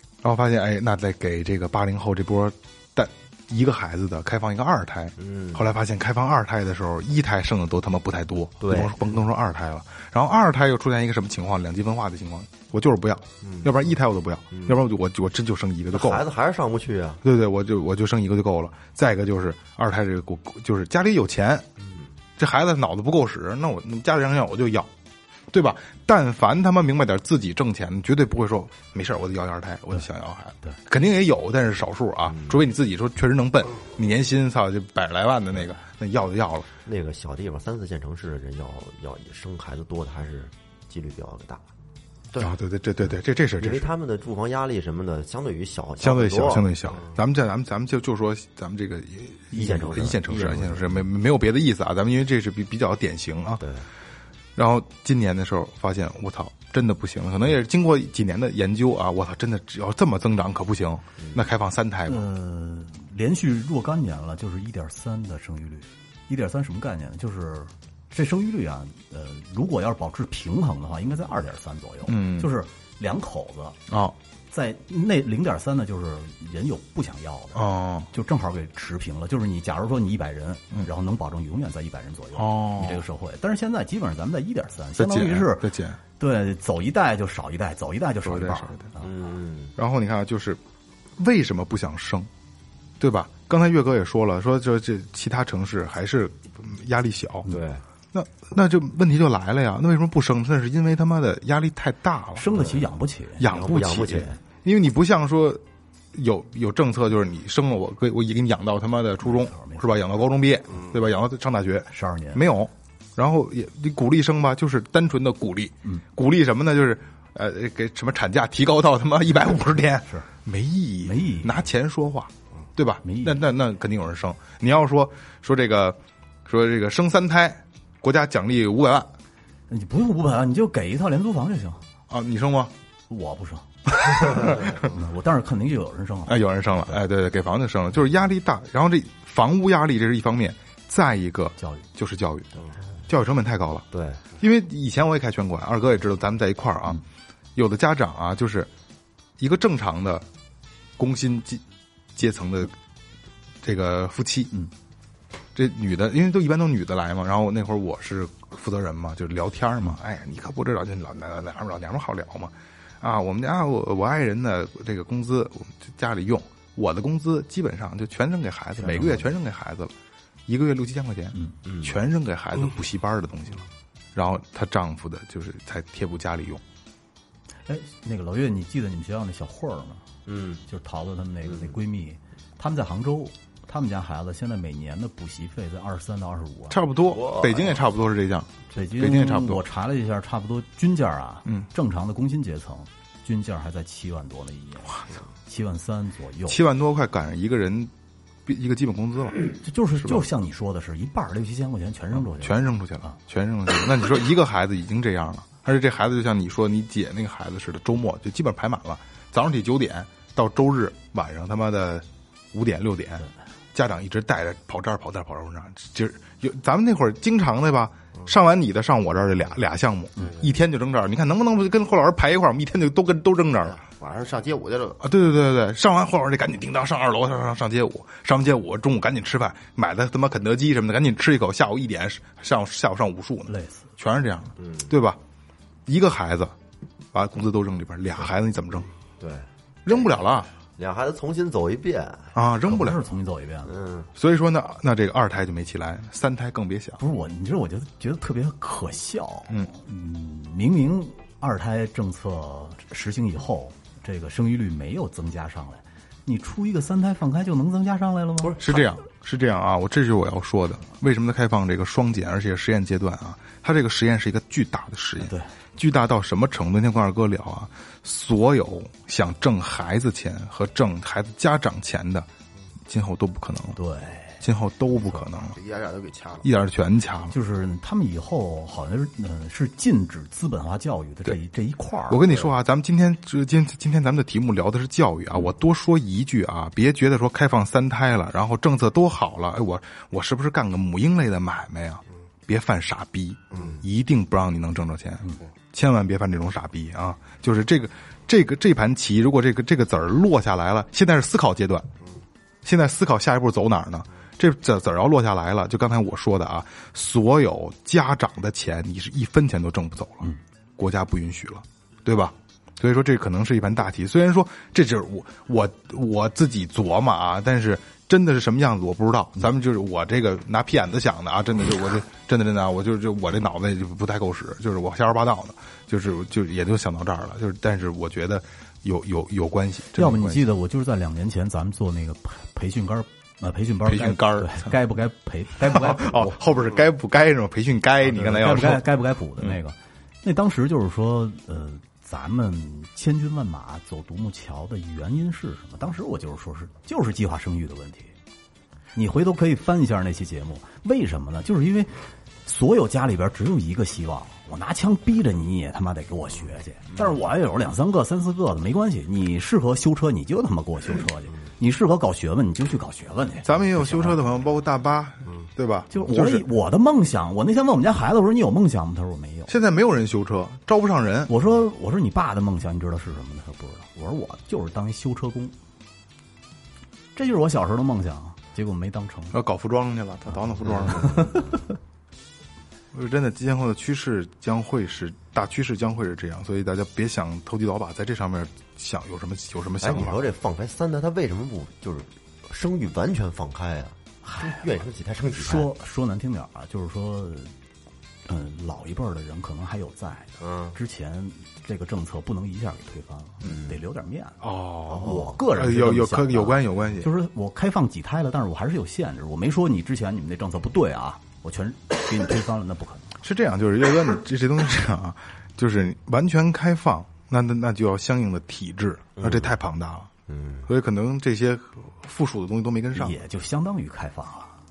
然后发现哎，那再给这个八零后这波带一个孩子的开放一个二胎，嗯后来发现开放二胎的时候，一胎剩的都他妈不太多，对甭说甭甭说二胎了。然后二胎又出现一个什么情况？两极分化的情况，我就是不要，嗯要不然一胎我都不要，要不然我就我我真就生一个就够孩了。子还是上不去啊，对对，我就我就生一个就够了。再一个就是二胎这个国，就是家里有钱，嗯这孩子脑子不够使，那我家里人要我就要，对吧？但凡他妈明白点自己挣钱，绝对不会说没事儿我得要一二胎，我就想要孩子。对，嗯肯定也有，但是少数啊。除非你自己说确实能笨，你年薪操就百来万的那个，那要就要了。那个小地方三四线城市的人要要生孩子多的还是几率比较大，对啊，对对对对对，这这是因这为是他们的住房压力什么的相对于小相对很小，多相对小。咱们这咱们咱们就就说咱们这个一线城市一线城市，一一线线城城市没没有别的意思啊。咱们因为这是比比较典型啊。对。然后今年的时候发现，我操，真的不行了。可能也是经过几年的研究啊，我操，真的只要这么增长可不行。那开放三胎吧，呃，连续若干年了，就是一点三的生育率。一点三什么概念呢？就是这生育率啊，呃，如果要是保持平衡的话，应该在二点三左右。嗯就是两口子哦在那零点三呢，就是人有不想要的，哦就正好给持平了。就是你假如说你一百人，然后能保证永远在一百人左右。嗯哦你这个社会，但是现在基本上咱们在一点三，再相当减于是再减。对走一代就少一代，走一代就少一半走一代少一啊。嗯，然后你看啊，就是为什么不想生，对吧？刚才岳哥也说了，说这这其他城市还是嗯压力小，对，那那就问题就来了呀。那为什么不生？那是因为他妈的压力太大了，生得起养不起，养不不养不起因为你不像说有有政策，就是你生了我，给我也给你养到他妈的初中没错嗯是吧？养到高中毕业，对吧？养到上大学，十二年没有。然后也你鼓励生吧，就是单纯的鼓励，嗯鼓励什么呢？就是呃，给什么产假提高到他妈一百五十天，是没意义，没意义嗯拿钱说话，对吧？没意义那那那肯定有人生。你要说说这个说这个生三胎，国家奖励五百万你不用五百万，你就给一套廉租房就行。啊！你生吗？我 不生，嗯我但是肯定就有人生了。哎，有人生了，哎，对对，给房子生了，就是压力大。然后这房屋压力这是一方面，再一个教育就是教育，嗯教育成本太高了。对，因为以前我也开拳馆，二哥也知道，咱们在一块儿啊，有的家长啊，就是一个正常的工薪阶阶层的这个夫妻，嗯，这女的，因为都一般都女的来嘛，然后那会儿我是负责人嘛，就是聊天儿嘛，哎，你可不知道，就老老老老娘们儿好聊嘛，啊，我们家我我爱人的这个工资，我们家里用我的工资基本上就全扔给孩子，每个月全扔给孩子了，一个月六七千块钱，嗯，全扔给孩子补习班儿的东西了。然后她丈夫的就是才贴补家里用，哎，那个老岳，你记得你们学校那小慧儿吗？嗯，就是桃子她们那嗯个那闺蜜，她们在杭州，她们家孩子现在每年的补习费在二十三到二十五万。啊差不多，北京也差不多是这样。北京北京也差不多我查了一下，差不多均价啊，嗯正常的工薪阶层均价还在七万多呢一年，七万三左右，七万多块赶上一个人一个基本工资了，这就是就像你说的是一半儿六七千块钱全扔出去了，全扔出去了，全扔出去了。那你说一个孩子已经这样了，而且这孩子就像你说你姐那个孩子似的，周末就基本排满了，早上起九点到周日晚上他妈的五点六点，家长一直带着跑这儿跑那儿跑这儿跑那儿，就是有咱们那会儿经常的吧。上完你的，上我这儿的俩俩项目，一天就扔这儿。你看能不能跟霍老师排一块儿？我们一天就都跟都扔这儿了。晚上上街舞去了，啊，对对对对对，上完后边得赶紧叮当上二楼上上上街舞，上完街舞中午赶紧吃饭，买的他妈肯德基什么的赶紧吃一口，下午一点上下午上武术呢，累死。全是这样的，嗯对吧？一个孩子把工资都扔里边，俩孩子你怎么扔？对，扔不了了俩孩子重新走一遍，啊，扔不可了嗯是。重新走一遍了。所以说呢，那这个二胎就没起来，三胎更别想。不是我，你知道，我觉得觉得特别可笑。嗯明明二胎政策实行以后，这个生育率没有增加上来，你出一个三胎放开就能增加上来了吗？不是，是这样，是这样啊，我这就是我要说的。为什么它开放这个双减，而且实验阶段啊？它这个实验是一个巨大的实验，对，巨大到什么程度？那天跟二哥聊啊，所有想挣孩子钱和挣孩子家长钱的，今后都不可能了，对，今后都不可能了这，一点点都给掐了。一点儿全掐了。就是他们以后好像是嗯、是禁止资本化教育的这一这一块儿。我跟你说啊，咱们今天这今今天咱们的题目聊的是教育啊，我多说一句啊，别觉得说开放三胎了，然后政策都好了，哎，我我是不是干个母婴类的买卖呀、别犯傻逼，一定不让你能挣着钱，千万别犯这种傻逼啊！就是这个这个这盘棋，如果这个这个子儿落下来了，现在是思考阶段，现在思考下一步走哪儿呢？这子子儿要落下来了，就刚才我说的啊，所有家长的钱，你是一分钱都挣不走了，嗯国家不允许了，对吧？所以说这可能是一盘大棋。虽然说这就是我我我自己琢磨啊，但是真的是什么样子我不知嗯道。咱们就是我这个拿屁眼子想的啊，真的就我这真的真的啊，我就是就我这脑子就不太够使，就是我瞎说八道呢，就是就也就想到这儿了。就是但是我觉得有有有关系，真的要不有你关系记得，我就是在两年前咱们做那个培培训班儿呃培训班儿培训该杆儿对该不该培 该不该补哦，后边是该不该是吗？培训啊该，你刚才该要不说嗯该该不该补的那个，那当时就是说，呃，咱们千军万马走独木桥的原因是什么？当时我就是说是就是计划生育的问题。你回头可以翻一下那期节目，为什么呢？就是因为所有家里边只有一个希望，我拿枪逼着你，你也他妈得给我学去。嗯但是我也有两三个、三四个的，没关系。你适合修车，你就他妈给我修车去；你适合搞学问，你就去搞学问去。嗯咱们也有修车的朋友，包括大巴，对吧？就我、就是我的梦想，我那天问我们家孩子，我说你有梦想吗？他说我没有。现在没有人修车，招不上人。我说我说你爸的梦想你知道是什么吗？他说不知道。我说我就是当一修车工，这就是我小时候的梦想啊，结果没当成。要搞服装去了，他倒腾服装了。 我说真的，今后的趋势将会是大趋势，将会是这样，所以大家别想投机倒把，在这上面想有什么有什么哎，想你法说。这放开三胎，他为什么不就是生育完全放开啊？愿意生几胎生几胎？说说难听点儿啊，就是说，嗯，老一辈儿的人可能还有在，嗯，之前这个政策不能一下给推翻了，得留点面子。嗯哦，我个人呃是这么有有想的啊可有关系有关系，就是我开放几胎了，但是我还是有限制，我没说你之前你们那政策不对啊，我全给你推翻了，那不可能。是这样，就是要哥，你这这东西是这样啊，就是完全开放，那那那就要相应的体制，那这太嗯庞大了，嗯，所以可能这些附属的东西都没跟上，也就相当于开放了。